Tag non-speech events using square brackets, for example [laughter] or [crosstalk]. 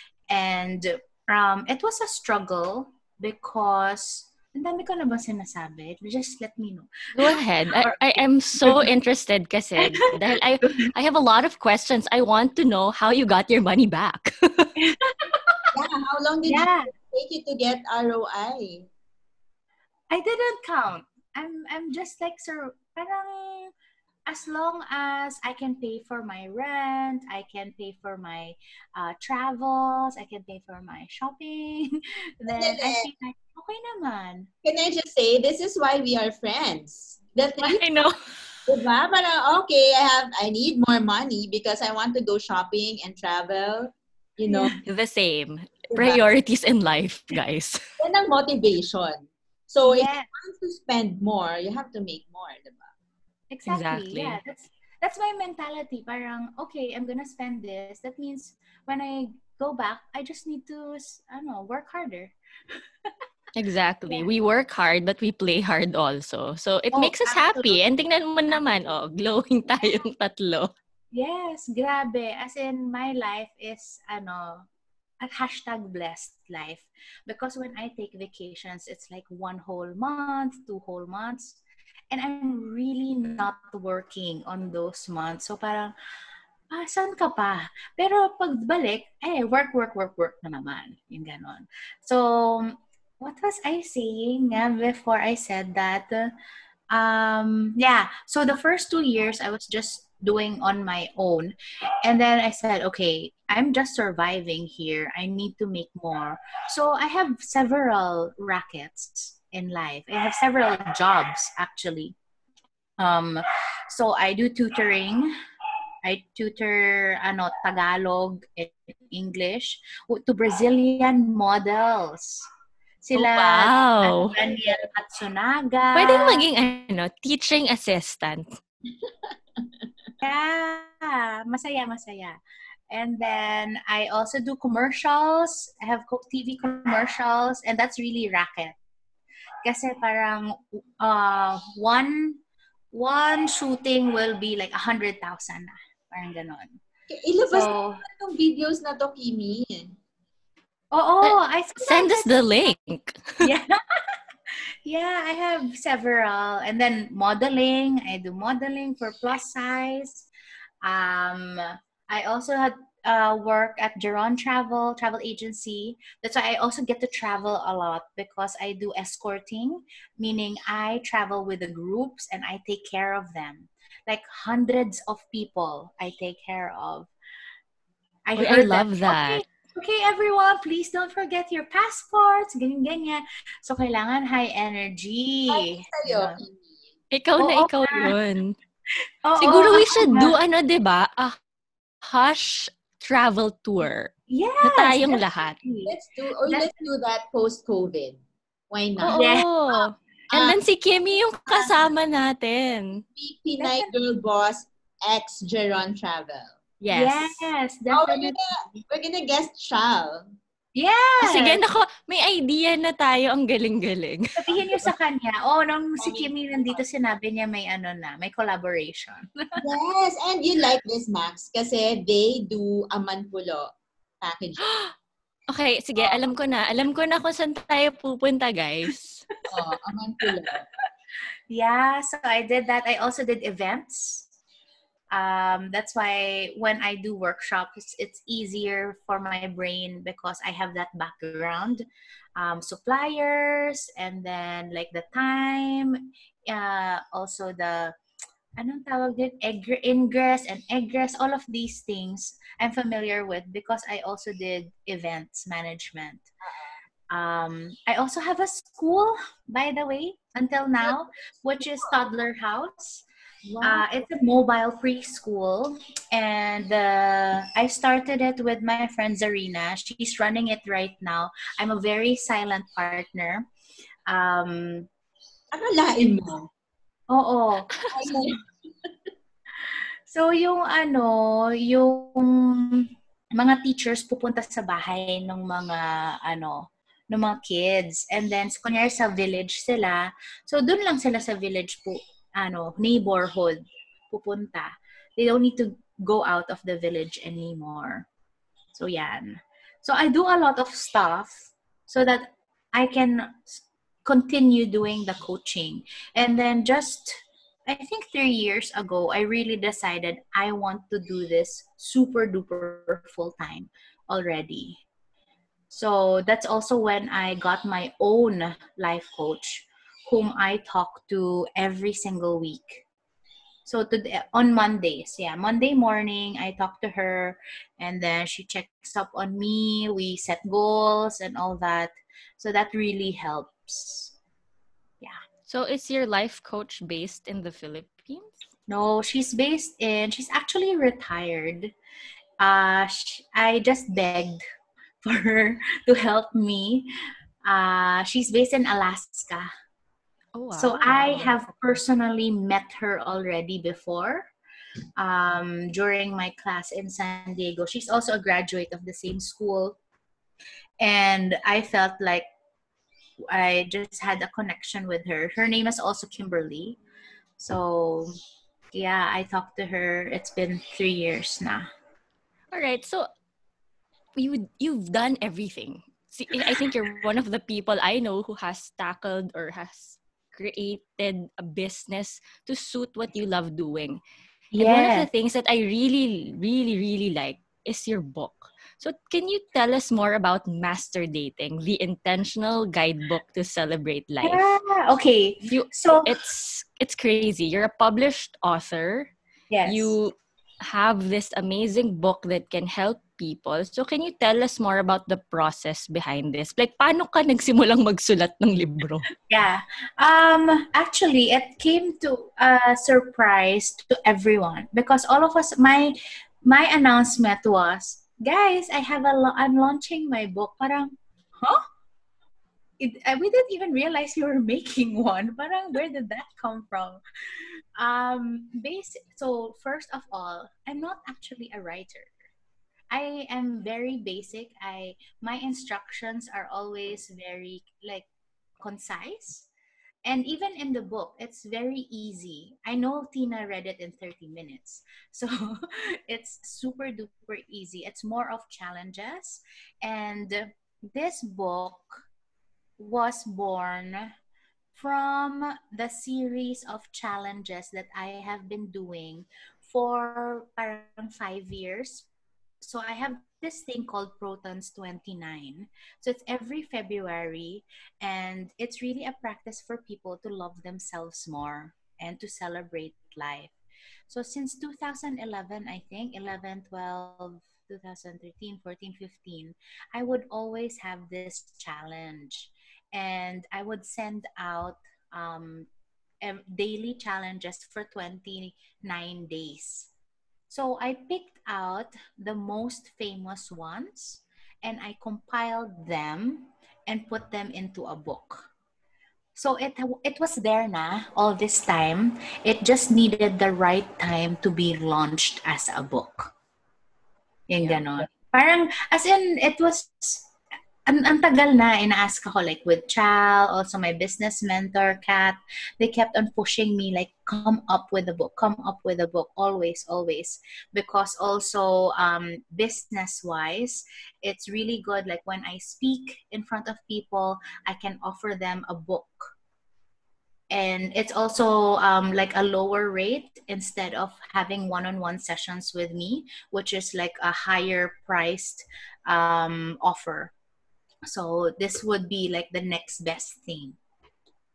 and um, it was a struggle because ang dami ko na ba sinasabi? Just let me know. Go ahead. I, I am so interested kasi dahil I, I have a lot of questions. I want to know how you got your money back. [laughs] yeah, how long did yeah. it take you to get ROI? I didn't count. I'm I'm just like sir, parang as long as I can pay for my rent, I can pay for my uh, travels, I can pay for my shopping, [laughs] then I think like, okay naman. Can I just say, this is why we are friends. That [laughs] I know. [laughs] Diba? Parang, okay, I have, I need more money because I want to go shopping and travel. You know? The same. Diba? Priorities in life, guys. Yan ang motivation. So, yes. if you want to spend more, you have to make more, diba? Exactly. exactly. Yeah, that's that's my mentality. Parang okay, I'm gonna spend this. That means when I go back, I just need to I don't know, work harder. [laughs] Exactly. Yeah. We work hard but we play hard also. So it oh, makes us absolutely. happy. And tingnan mo naman, oh, glowing [laughs] tayong tatlo. Yes, grabe. As in, my life is, ano, a hashtag blessed life. Because when I take vacations, it's like one whole month, two whole months and I'm really not working on those months. So parang, ah, saan ka pa? Pero pagbalik, eh, work, work, work, work na naman. Yung ganon. So, what was I saying nga before I said that? Um, yeah, so the first two years, I was just doing on my own. And then I said, okay, I'm just surviving here. I need to make more. So I have several rackets in life. I have several jobs actually. Um, so I do tutoring. I tutor ano Tagalog and English to Brazilian models. Sila oh, wow. Daniel Matsunaga. Pwede maging ano, teaching assistant. [laughs] yeah, masaya, masaya. And then I also do commercials. I have TV commercials and that's really racket. Kasi parang uh, one one shooting will be like a hundred thousand na. Parang ganon. Ilabas so, na itong videos na to, Kimi. Oo, I send us the link. [laughs] yeah. yeah, I have several. And then modeling. I do modeling for plus size. Um, I also had uh, work at Geron Travel Travel Agency. That's why I also get to travel a lot because I do escorting, meaning I travel with the groups and I take care of them. Like hundreds of people I take care of. I, Wait, I love that. Okay, okay, everyone, please don't forget your passports, ganyan, ganyan. So, kailangan high energy. Ay, sa'yo. Ikaw na oh, ikaw okay. yun. Oh, Siguro we should do, ano, di ba? A hush travel tour. Yes. Na tayong lahat. Let's do, or let's do that post-COVID. Why not? Oo. Yeah. And then si Kimmy yung kasama natin. PP Girl Boss ex Geron Travel. Yes. Yes, definitely. Oh, we're, gonna, we're gonna guest Shal. Yeah. Oh, sige, nako, may idea na tayo. Ang galing-galing. [laughs] Sabihin niyo sa kanya, oh, nung si Kimmy nandito, sinabi niya may ano na, may collaboration. [laughs] yes, and you like this, Max, kasi they do a manpulo package. [gasps] okay, sige, alam ko na. Alam ko na kung saan tayo pupunta, guys. [laughs] oh, a manpulo. Yeah, so I did that. I also did events um, that's why when I do workshops, it's easier for my brain because I have that background. Um, suppliers and then like the time, uh, also the anong tawag din? Egg- ingress and egress, all of these things I'm familiar with because I also did events management. Um, I also have a school, by the way, until now, which is Toddler House. Wow. Uh, it's a mobile preschool, and uh, I started it with my friend Zarina. She's running it right now. I'm a very silent partner. Um, Akalain mo? Oo. [laughs] so, yung ano, yung mga teachers pupunta sa bahay ng mga ano, ng mga kids. And then, kunyari sa village sila. So, dun lang sila sa village po ano, neighborhood pupunta. They don't need to go out of the village anymore. So, yan. So, I do a lot of stuff so that I can continue doing the coaching. And then just, I think three years ago, I really decided I want to do this super duper full time already. So that's also when I got my own life coach whom I talk to every single week. So today on Mondays, yeah, Monday morning I talk to her and then she checks up on me, we set goals and all that. So that really helps. Yeah. So is your life coach based in the Philippines? No, she's based in she's actually retired. Uh she, I just begged [laughs] for her to help me. Uh she's based in Alaska. Oh, wow. So I have personally met her already before um, during my class in San Diego. She's also a graduate of the same school. And I felt like I just had a connection with her. Her name is also Kimberly. So, yeah, I talked to her. It's been three years now. All right. So, you you've done everything. See, I think you're one of the people I know who has tackled or has created a business to suit what you love doing. And one of the things that I really, really, really like is your book. So can you tell us more about Master Dating, the intentional guidebook to celebrate life? Yeah, okay. You so it's it's crazy. You're a published author. Yes. You have this amazing book that can help people. So can you tell us more about the process behind this? Like paano ka nagsimulang magsulat ng libro? [laughs] Yeah. Um actually it came to a surprise to everyone because all of us my my announcement was, guys, I have a I'm launching my book. Parang, huh? It, we didn't even realize you were [laughs] making one. Parang, where did that come from? Um, basic. So first of all, I'm not actually a writer. I am very basic. I my instructions are always very like concise. And even in the book, it's very easy. I know Tina read it in 30 minutes. [laughs] So it's super duper easy. It's more of challenges. And this book was born from the series of challenges that I have been doing for around five years so I have this thing called Protons 29. So it's every February, and it's really a practice for people to love themselves more and to celebrate life. So since 2011, I think, 11, 12, 2013, 14, 15, I would always have this challenge. And I would send out um, daily challenges for 29 days. So I picked out the most famous ones and I compiled them and put them into a book. So it it was there na all this time. It just needed the right time to be launched as a book. Yung yeah. ganon. Parang, as in, it was ang, ang tagal na ina-ask ako like with Chal, also my business mentor, Kat, they kept on pushing me like come up with a book, come up with a book, always, always. Because also um, business-wise, it's really good. Like when I speak in front of people, I can offer them a book. And it's also um, like a lower rate instead of having one-on-one sessions with me, which is like a higher priced um, offer so this would be like the next best thing.